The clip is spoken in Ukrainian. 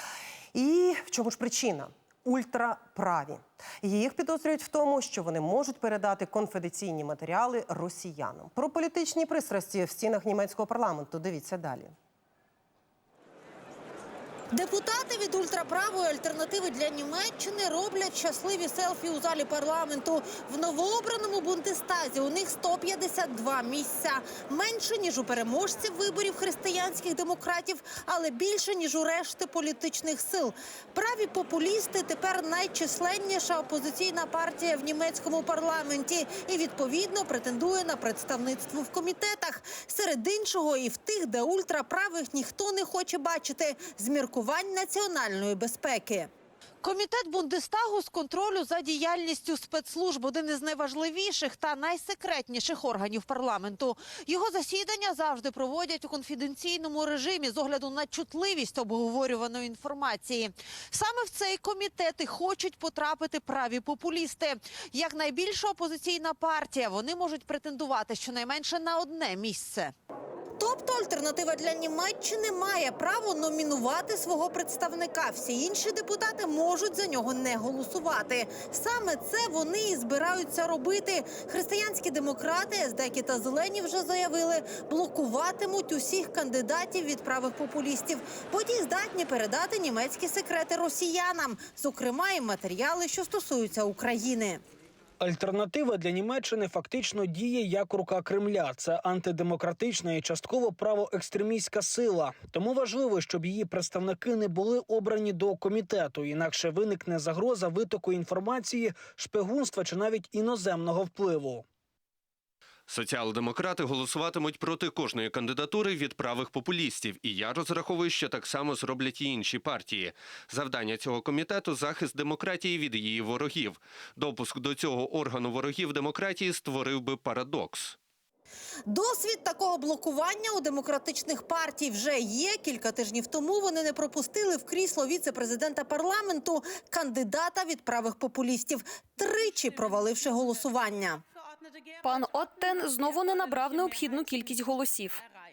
І в чому ж причина? Ультраправі їх підозрюють в тому, що вони можуть передати конфіденційні матеріали росіянам. Про політичні пристрасті в стінах німецького парламенту. Дивіться далі. Депутати від ультраправої альтернативи для Німеччини роблять щасливі селфі у залі парламенту. В новообраному Бундестазі у них 152 місця. Менше ніж у переможців виборів християнських демократів, але більше ніж у решти політичних сил. Праві популісти тепер найчисленніша опозиційна партія в німецькому парламенті і відповідно претендує на представництво в комітетах. Серед іншого, і в тих, де ультраправих ніхто не хоче бачити з міркувань національної безпеки. Комітет Бундестагу з контролю за діяльністю спецслужб один із найважливіших та найсекретніших органів парламенту. Його засідання завжди проводять у конфіденційному режимі з огляду на чутливість обговорюваної інформації. Саме в цей комітет і хочуть потрапити праві популісти. Як найбільша опозиційна партія, вони можуть претендувати щонайменше на одне місце. Тобто альтернатива для Німеччини має право номінувати свого представника. Всі інші депутати можуть за нього не голосувати. Саме це вони і збираються робити. Християнські демократи, СДЕКи та зелені вже заявили, блокуватимуть усіх кандидатів від правих популістів, бо ті здатні передати німецькі секрети росіянам, зокрема і матеріали, що стосуються України. Альтернатива для Німеччини фактично діє як рука Кремля. Це антидемократична і частково правоекстремістська сила. Тому важливо, щоб її представники не були обрані до комітету, інакше виникне загроза витоку інформації, шпигунства чи навіть іноземного впливу. Соціал-демократи голосуватимуть проти кожної кандидатури від правих популістів, і я розраховую, що так само зроблять і інші партії. Завдання цього комітету захист демократії від її ворогів. Допуск до цього органу ворогів демократії створив би парадокс. Досвід такого блокування у демократичних партій вже є. Кілька тижнів тому вони не пропустили в крісло віце-президента парламенту кандидата від правих популістів, тричі проваливши голосування. Пан Оттен знову не набрав необхідну кількість голосів.